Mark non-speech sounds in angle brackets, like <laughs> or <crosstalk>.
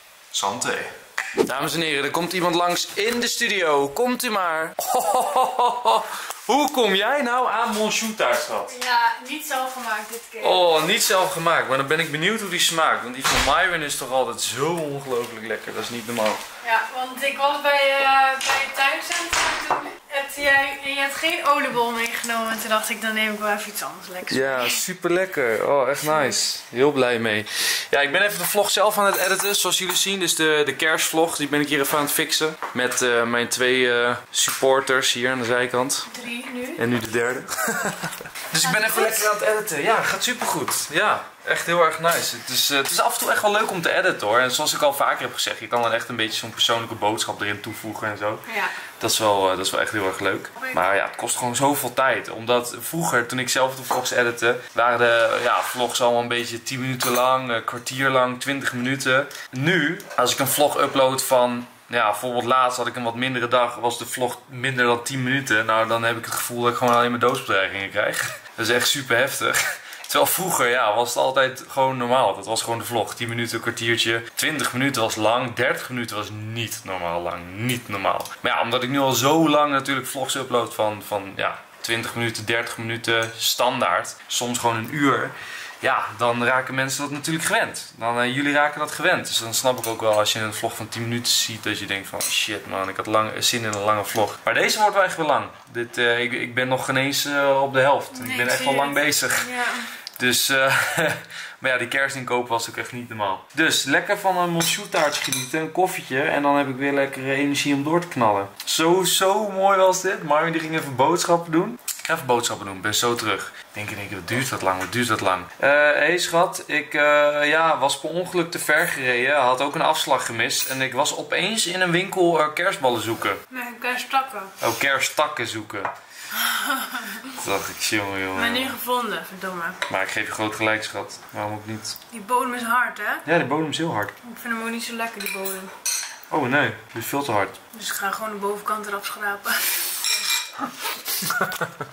Santé. Dames en heren, er komt iemand langs in de studio. Komt u maar. <laughs> Hoe kom jij nou aan mon schat? Ja, niet zelf gemaakt dit keer. Oh, niet zelf gemaakt, maar dan ben ik benieuwd hoe die smaakt. Want die van Myron is toch altijd zo ongelooflijk lekker. Dat is niet normaal. Ja, want ik was bij, eh, bij het tuincentrum en toen heb jij, en je hebt geen oliebol meegenomen. En toen dacht ik, dan neem ik wel even iets anders lekkers. Ja, super lekker. Oh, echt nice. Heel blij mee. Ja, ik ben even de vlog zelf aan het editen, zoals jullie zien. Dus de, de kerstvlog, die ben ik hier even aan het fixen. Met eh, mijn twee eh, supporters hier aan de zijkant. Drie nu. En nu de derde. <laughs> dus ik ben even lekker aan het editen. Ja, gaat supergoed. Ja, echt heel erg nice. Het is, eh, het is af en toe echt wel leuk om te editen hoor. En zoals ik al vaker heb gezegd, je kan dan echt een beetje zo'n persoonlijke boodschap erin toevoegen en zo. Ja. Dat is, wel, eh, dat is wel echt heel erg leuk. Maar ja, het kost gewoon zoveel tijd. Omdat vroeger, toen ik zelf de vlogs editte, waren de ja, vlogs allemaal een beetje 10 minuten lang, een kwartier lang, 20 minuten. Nu, als ik een vlog upload van, ja, bijvoorbeeld laatst had ik een wat mindere dag, was de vlog minder dan 10 minuten. Nou, dan heb ik het gevoel dat ik gewoon alleen maar doodsbedreigingen krijg. Dat is echt super heftig. <laughs> Terwijl vroeger ja, was het altijd gewoon normaal. Dat was gewoon de vlog. 10 minuten, een kwartiertje. 20 minuten was lang. 30 minuten was niet normaal lang. Niet normaal. Maar ja, omdat ik nu al zo lang natuurlijk vlogs upload van, van ja, 20 minuten, 30 minuten standaard. Soms gewoon een uur. Ja, dan raken mensen dat natuurlijk gewend. Dan, eh, jullie raken dat gewend. Dus dan snap ik ook wel als je een vlog van 10 minuten ziet dat je denkt van shit man, ik had lang, zin in een lange vlog. Maar deze wordt wel echt wel lang. Dit, eh, ik, ik ben nog geen eens eh, op de helft. ik ben echt al lang het. bezig. Ja. <laughs> Dus, eh, <laughs> maar ja, die kerstinkoop was ook echt niet normaal. Dus lekker van een monchoutaartje genieten, een koffietje. En dan heb ik weer lekker eh, energie om door te knallen. Zo, zo mooi was dit. Marvin die ging even boodschappen doen. Even boodschappen doen, ben zo terug. Ik denk in één keer, wat duurt dat lang, wat duurt dat lang? Hé hey, schat, ik eh, ja, was per ongeluk te ver gereden. Had ook een afslag gemist. En ik was opeens in een winkel eh, kerstballen zoeken. Nee, stakken. Oh, kersttakken zoeken. Toen <laughs> dacht ik, jongen, jongen. Maar niet gevonden, verdomme. Maar ik geef je groot gelijk, schat. Waarom ook niet? Die bodem is hard, hè? Ja, de bodem is heel hard. Ik vind hem ook niet zo lekker, die bodem. Oh nee, die is veel te hard. Dus ik ga gewoon de bovenkant eraf schrapen. <laughs> <laughs>